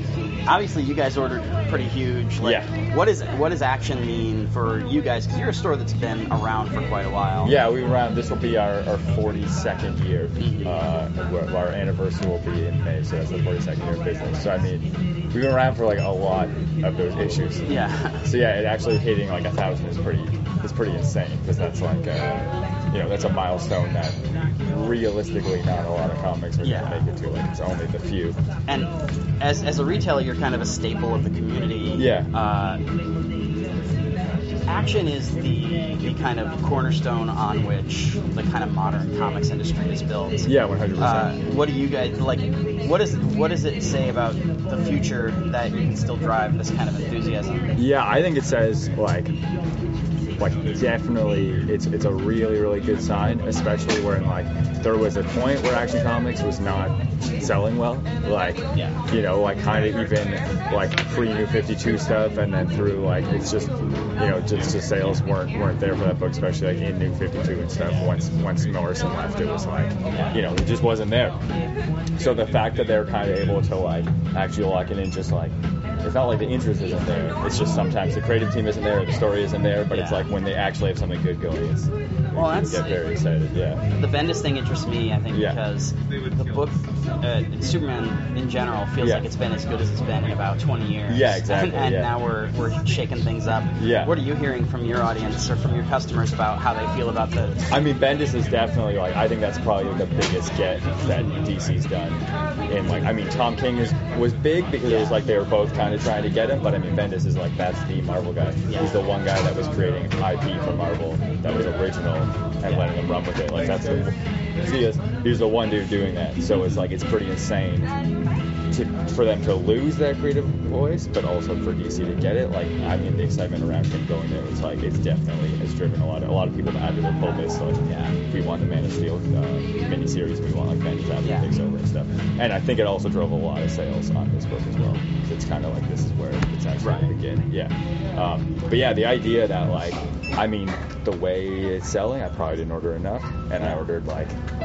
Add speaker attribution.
Speaker 1: obviously you guys ordered pretty huge. Like,
Speaker 2: yeah.
Speaker 1: What is what does action mean for you guys? Because you're a store that's been around for quite a while.
Speaker 2: Yeah, we around. This will be our, our 42nd year. Mm-hmm. Uh, our anniversary will be in May, so that's the 42nd year of business. So I mean, we've been around for like a lot of those issues.
Speaker 1: Yeah.
Speaker 2: So yeah, it actually hitting like a thousand is pretty is pretty insane because that's like a, you know that's a milestone that realistically not a lot of comics are
Speaker 1: yeah.
Speaker 2: gonna make it to. Like it's only the few.
Speaker 1: And as as a retailer, you're kind of a staple of the community.
Speaker 2: Yeah.
Speaker 1: Uh, action is the the kind of cornerstone on which the kind of modern comics industry is built.
Speaker 2: Yeah, one hundred
Speaker 1: Uh,
Speaker 2: percent.
Speaker 1: what do you guys like? What is what does it say about the future that you can still drive this kind of enthusiasm?
Speaker 2: Yeah, I think it says like like definitely it's it's a really really good sign especially when like there was a point where action comics was not selling well. Like
Speaker 1: Yeah.
Speaker 2: you know like kind of even like pre new 52 stuff and then through like it's just you know just the sales weren't weren't there for that book especially like in new 52 and stuff. Once once Morrison left it was like you know it just wasn't there. So the fact that they're kind of able to like actually lock it in just like it's not like the interest isn't there. It's just sometimes the creative team isn't there, the story isn't there, but it's like when they actually have something good going, it's
Speaker 1: Well, that's
Speaker 2: get very excited. Yeah.
Speaker 1: the Bendis thing interests me. I think
Speaker 2: Yeah.
Speaker 1: because the book, uh, Superman in general, feels
Speaker 2: Yeah.
Speaker 1: like it's been as good as it's been in about 20 years.
Speaker 2: Yeah, exactly,
Speaker 1: And, and
Speaker 2: yeah.
Speaker 1: now we're we're shaking things up.
Speaker 2: Yeah.
Speaker 1: What are you hearing from your audience or from your customers about how they feel about the?
Speaker 2: I mean, Bendis is definitely like I think that's probably the biggest get that DC's done. And like, I mean, Tom King is was big because it was like they were both kind of trying to get him, but I mean, Bendis is like that's the Marvel guy. He's the one guy that was creating IP for Marvel that was original and letting them run with it. Like that's the he is he's the one dude doing that. So it's like it's pretty insane to, for them to lose that creative voice, but also for DC to get it. Like, I mean, the excitement around him going there, was like it's definitely has driven a lot of a lot of people to add to their pull list. Like,
Speaker 1: Yeah.
Speaker 2: we want the Man of Steel uh, miniseries, we want like Bendis after
Speaker 1: Yeah.
Speaker 2: takes over and stuff. And I think it also drove a lot of sales on this book as well. It's kind of like this is where it's actually
Speaker 1: Right.
Speaker 2: going to begin. Yeah. Um, but yeah, the idea that like, I mean, the way it's selling, I probably didn't order enough, and I ordered like